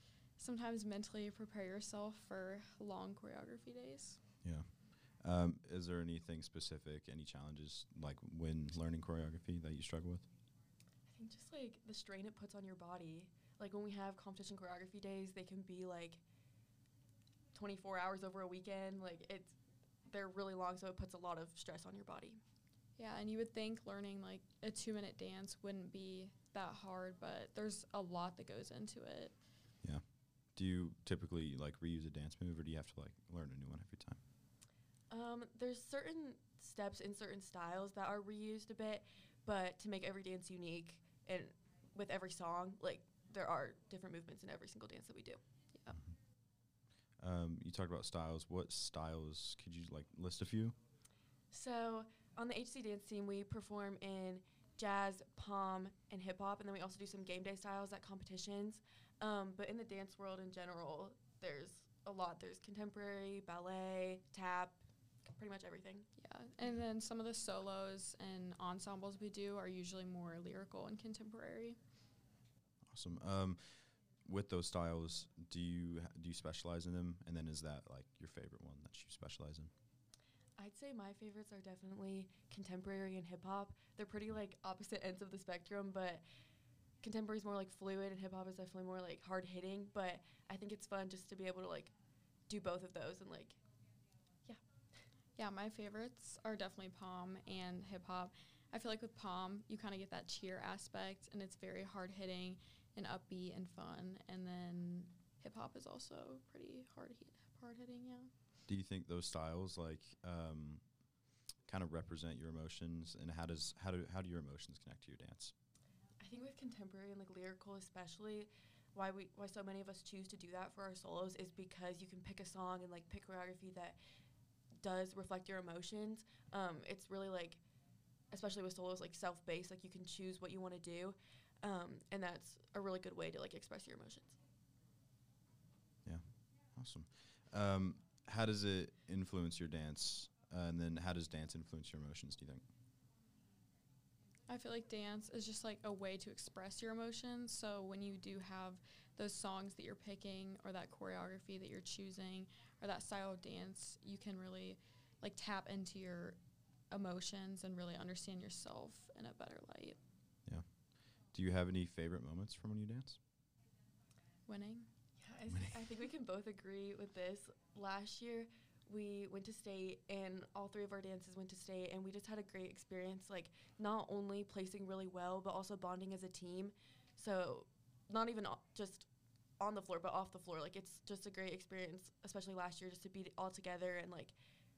sometimes mentally prepare yourself for long choreography days. Yeah. Um, is there anything specific, any challenges like when learning choreography that you struggle with? I think just like the strain it puts on your body. Like when we have competition choreography days, they can be like 24 hours over a weekend. Like it's they're really long, so it puts a lot of stress on your body. Yeah, and you would think learning like a two minute dance wouldn't be that hard, but there's a lot that goes into it. Yeah. Do you typically like reuse a dance move, or do you have to like learn a new one every time? Um, there's certain steps in certain styles that are reused a bit, but to make every dance unique and with every song, like there are different movements in every single dance that we do. Yeah. Um, you talked about styles. What styles could you like list a few? So on the HC dance team, we perform in jazz, pom, and hip hop, and then we also do some game day styles at competitions. Um, but in the dance world in general, there's a lot. There's contemporary, ballet, tap, pretty much everything. Yeah, and then some of the solos and ensembles we do are usually more lyrical and contemporary. Awesome. Um, with those styles, do you do you specialize in them? And then is that like your favorite one that you specialize in? I'd say my favorites are definitely contemporary and hip hop. They're pretty like opposite ends of the spectrum, but contemporary is more like fluid and hip hop is definitely more like hard hitting. But I think it's fun just to be able to like do both of those and like yeah. Yeah, my favorites are definitely pom and hip hop. I feel like with pom, you kind of get that cheer aspect, and it's very hard hitting and upbeat and fun. And then hip hop is also pretty hard hard hitting. Yeah. Do you think those styles like um, kind of represent your emotions, and how does how do how do your emotions connect to your dance? I think with contemporary and like lyrical, especially, why we why so many of us choose to do that for our solos is because you can pick a song and like pick choreography that does reflect your emotions. Um, it's really like especially with solos like self-based like you can choose what you want to do um, and that's a really good way to like express your emotions. Yeah. Awesome. Um, how does it influence your dance? Uh, and then how does dance influence your emotions do you think? I feel like dance is just like a way to express your emotions. So when you do have those songs that you're picking or that choreography that you're choosing or that style of dance, you can really like tap into your emotions and really understand yourself in a better light. Yeah. Do you have any favorite moments from when you dance? Winning. Yeah, I, I think we can both agree with this. Last year, we went to state and all three of our dances went to state and we just had a great experience like not only placing really well but also bonding as a team so not even just on the floor, but off the floor. Like it's just a great experience, especially last year, just to be all together and like,